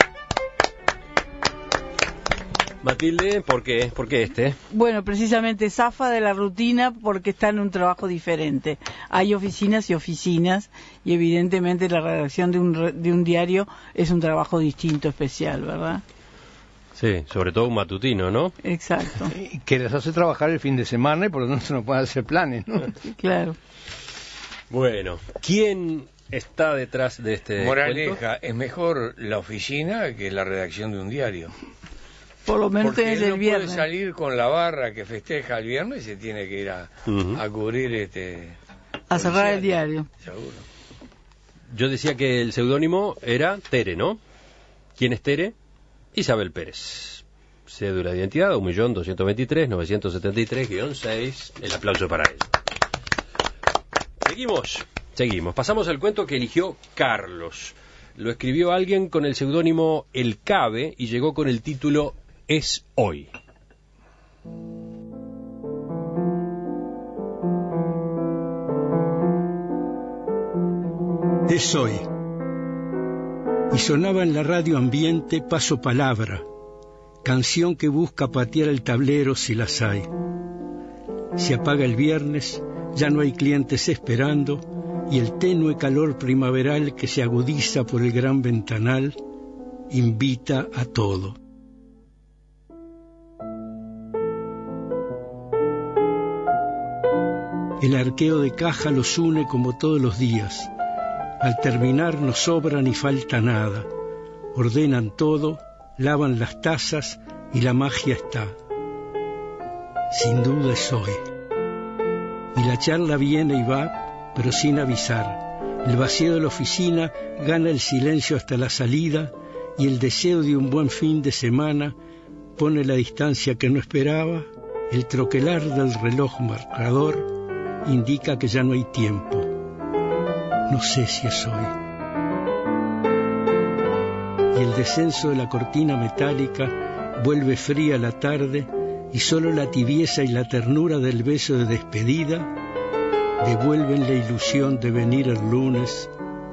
Matilde, ¿por qué? ¿Por qué este? Bueno, precisamente zafa de la rutina porque está en un trabajo diferente. Hay oficinas y oficinas y evidentemente la redacción de un, re- de un diario es un trabajo distinto, especial, ¿verdad? Sí, sobre todo un matutino, ¿no? Exacto, Y que les hace trabajar el fin de semana y por lo tanto no pueden hacer planes, ¿no? claro. Bueno, ¿quién está detrás de este cuento? Moraleja, es mejor la oficina que la redacción de un diario. Por lo menos Porque tenés él el no viernes. puede salir con la barra que festeja el viernes y se tiene que ir a, cubrir este... A cerrar el diario. Seguro. Yo decía que el seudónimo era Tere, ¿no? ¿Quién es Tere? Isabel Pérez. Cédula de identidad 1.223.973-6. El aplauso para él. Seguimos, seguimos. Pasamos al cuento que eligió Carlos. Lo escribió alguien con el seudónimo El Cabe y llegó con el título Es Hoy. Es hoy. Y sonaba en la radio ambiente Paso Palabra, canción que busca patear el tablero si las hay. Se apaga el viernes, ya no hay clientes esperando, y el tenue calor primaveral que se agudiza por el gran ventanal invita a todo. El arqueo de caja los une como todos los días. Al terminar no sobra ni falta nada. Ordenan todo, lavan las tazas y la magia está. Sin duda es hoy. Y la charla viene y va, pero sin avisar. El vacío de la oficina gana el silencio hasta la salida y el deseo de un buen fin de semana pone la distancia que no esperaba. El troquelar del reloj marcador indica que ya no hay tiempo. No sé si es hoy. Y el descenso de la cortina metálica vuelve fría la tarde y solo la tibieza y la ternura del beso de despedida devuelven la ilusión de venir el lunes